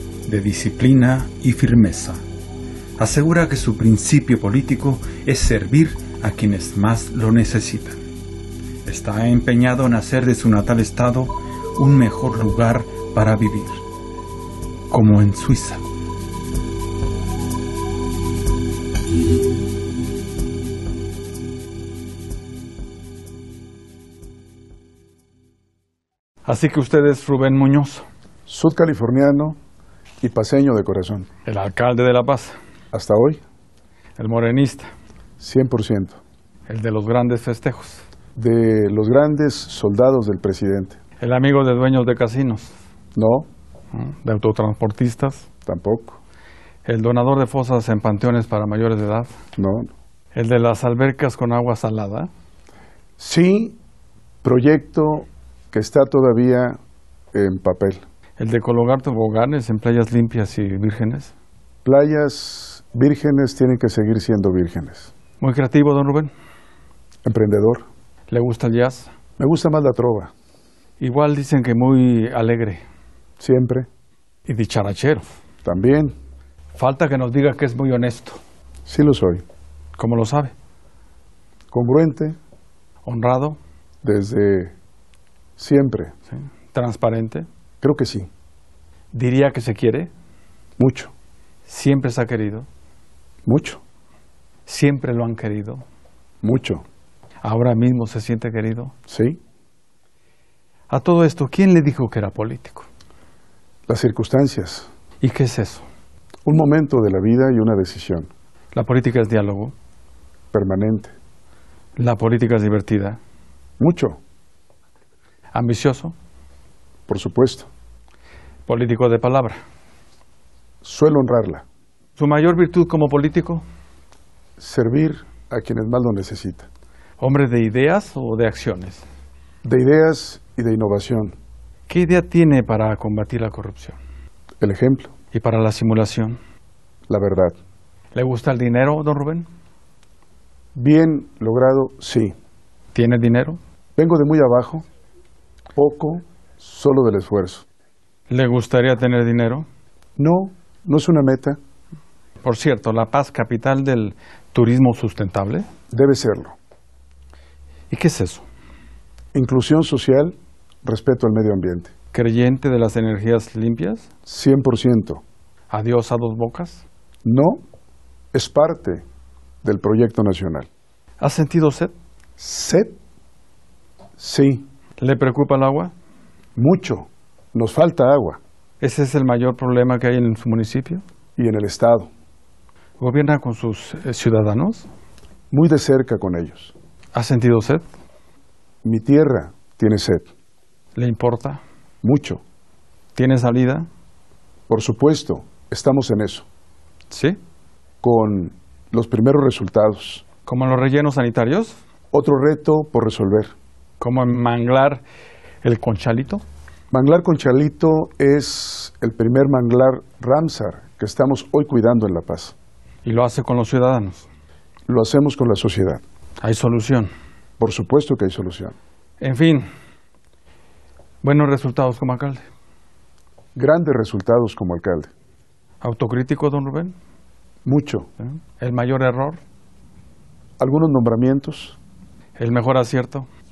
de disciplina y firmeza. Asegura que su principio político es servir a quienes más lo necesitan. Está empeñado en hacer de su natal estado un mejor lugar para vivir, como en Suiza. Así que usted es Rubén Muñoz, sudcaliforniano y paseño de corazón. el alcalde de La Paz, Hasta hoy, el morenista, 100% el de los grandes festejos, de los grandes soldados del presidente. el amigo de dueños de casinos, No, ¿no? de autotransportistas, tampoco. el donador de fosas en panteones para mayores de edad, No. el de las albercas con agua salada, Sí, proyecto que está todavía en papel. el de colocar toboganes en playas limpias y vírgenes. Playas vírgenes tienen que seguir siendo vírgenes. Muy creativo, don Rubén. Emprendedor. Le gusta el jazz. Me gusta más la trova, Igual dicen que muy alegre siempre. y dicharachero. También, Falta que nos diga que es muy honesto, sí lo soy. como lo sabe. Congruente Honrado, desde siempre. ¿sí? transparente. Creo que sí, Diría que se quiere, mucho, siempre se ha querido, mucho, siempre lo han querido. mucho. Ahora mismo se siente querido. Sí, A todo esto, ¿quién le dijo que era político? las circunstancias. ¿Y qué es eso? Un momento de la vida y una decisión La política es diálogo, permanente. la política es divertida, Mucho, ambicioso, por supuesto. político de palabra. Suelo honrarla. ¿Su mayor virtud como político? Servir a quienes más lo necesitan. ¿Hombre de ideas o de acciones? De ideas y de innovación. ¿Qué idea tiene para combatir la corrupción El ejemplo, y para la simulación? la verdad. ¿Le gusta el dinero, don Rubén? Bien logrado, sí. ¿Tiene dinero? Vengo de muy abajo, poco, solo del esfuerzo. ¿Le gustaría tener dinero? No, no es una meta, Por cierto, La Paz, capital del turismo sustentable. debe serlo. ¿Y qué es eso? Inclusión social, respeto al medio ambiente. ¿Creyente de las energías limpias? 100%. ¿Adiós a dos bocas? No es parte del proyecto nacional. ¿Ha sentido sed? ¿Sed? Sí, ¿Le preocupa el agua? mucho. Nos falta agua ¿Ese es el mayor problema que hay en su municipio? y en el Estado, ¿Gobierna con sus eh, ciudadanos? muy de cerca con ellos. ¿Ha sentido sed? Mi tierra tiene sed, ¿Le importa? mucho. ¿Tiene salida? Por supuesto, estamos en eso, ¿Sí? con los primeros resultados. ¿Como en los rellenos sanitarios? Otro reto por resolver. ¿Como en manglar el conchalito? Manglar Conchalito es el primer manglar Ramsar que estamos hoy cuidando en La Paz. Y lo hace con los ciudadanos. Lo hacemos con la sociedad. Hay solución. Por supuesto que hay solución. En fin, buenos resultados como alcalde. Grandes resultados como alcalde. Autocrítico, don Rubén. Mucho. ¿eh? El mayor error, Algunos nombramientos, el mejor acierto,